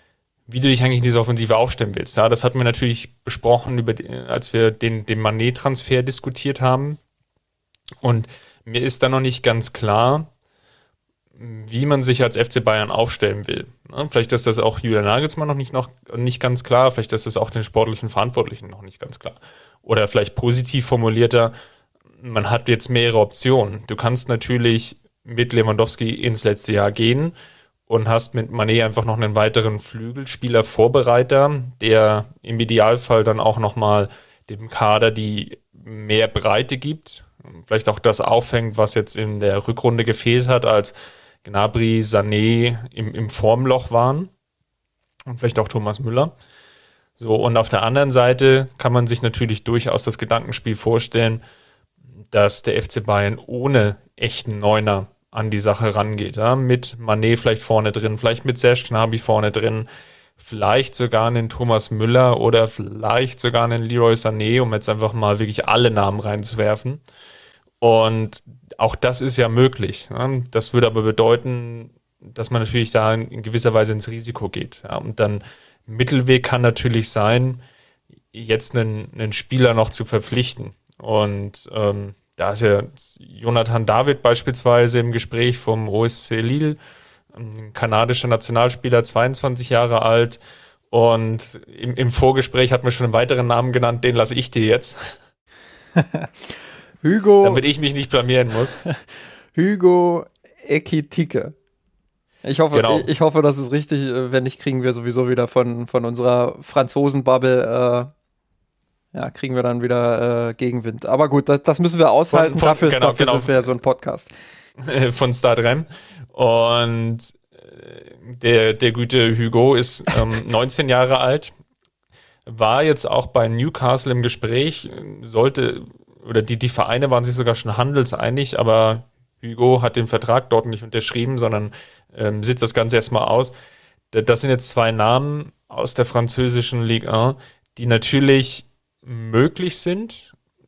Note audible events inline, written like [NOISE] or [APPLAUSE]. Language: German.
wie du dich eigentlich in diese Offensive aufstellen willst. Ja, das hatten wir natürlich besprochen, über als wir den, den Manet-Transfer diskutiert haben und mir ist da noch nicht ganz klar, wie man sich als FC Bayern aufstellen will. Vielleicht ist das auch Julian Nagelsmann noch nicht, noch nicht ganz klar, vielleicht ist das auch den sportlichen Verantwortlichen noch nicht ganz klar. Oder vielleicht positiv formulierter, man hat jetzt mehrere Optionen. Du kannst natürlich mit Lewandowski ins letzte Jahr gehen und hast mit Manet einfach noch einen weiteren Flügelspieler Vorbereiter, der im Idealfall dann auch nochmal dem Kader die mehr Breite gibt, vielleicht auch das auffängt, was jetzt in der Rückrunde gefehlt hat, als Gnabry, Sané im, im Formloch waren und vielleicht auch Thomas Müller. So, und auf der anderen Seite kann man sich natürlich durchaus das Gedankenspiel vorstellen, dass der FC Bayern ohne echten Neuner an die Sache rangeht. Ja? Mit Manet vielleicht vorne drin, vielleicht mit Serge Gnabry vorne drin, vielleicht sogar einen Thomas Müller oder vielleicht sogar einen Leroy Sané, um jetzt einfach mal wirklich alle Namen reinzuwerfen. Und auch das ist ja möglich. Ne? Das würde aber bedeuten, dass man natürlich da in gewisser Weise ins Risiko geht. Und dann Mittelweg kann natürlich sein, jetzt einen, einen Spieler noch zu verpflichten. Und ähm, da ist ja Jonathan David beispielsweise im Gespräch vom OSC Lille, ein kanadischer Nationalspieler, 22 Jahre alt. Und im, im Vorgespräch hat man schon einen weiteren Namen genannt, den lasse ich dir jetzt. [LAUGHS] Hugo. Damit ich mich nicht blamieren muss. [LAUGHS] Hugo Ekitike. Ich hoffe, genau. ich, ich, hoffe, das ist richtig. Wenn nicht, kriegen wir sowieso wieder von, von unserer Franzosen-Bubble, äh, ja, kriegen wir dann wieder äh, Gegenwind. Aber gut, das, das müssen wir aushalten. Von, von, dafür, genau, dafür genau. sind wir ja so ein Podcast. [LAUGHS] Von Start Rem. Und der, der gute Hugo ist ähm, [LAUGHS] 19 Jahre alt, war jetzt auch bei Newcastle im Gespräch, sollte, oder die, die Vereine waren sich sogar schon handelseinig, aber Hugo hat den Vertrag dort nicht unterschrieben, sondern ähm, sitzt das Ganze erstmal aus. Das sind jetzt zwei Namen aus der französischen Ligue 1, die natürlich möglich sind,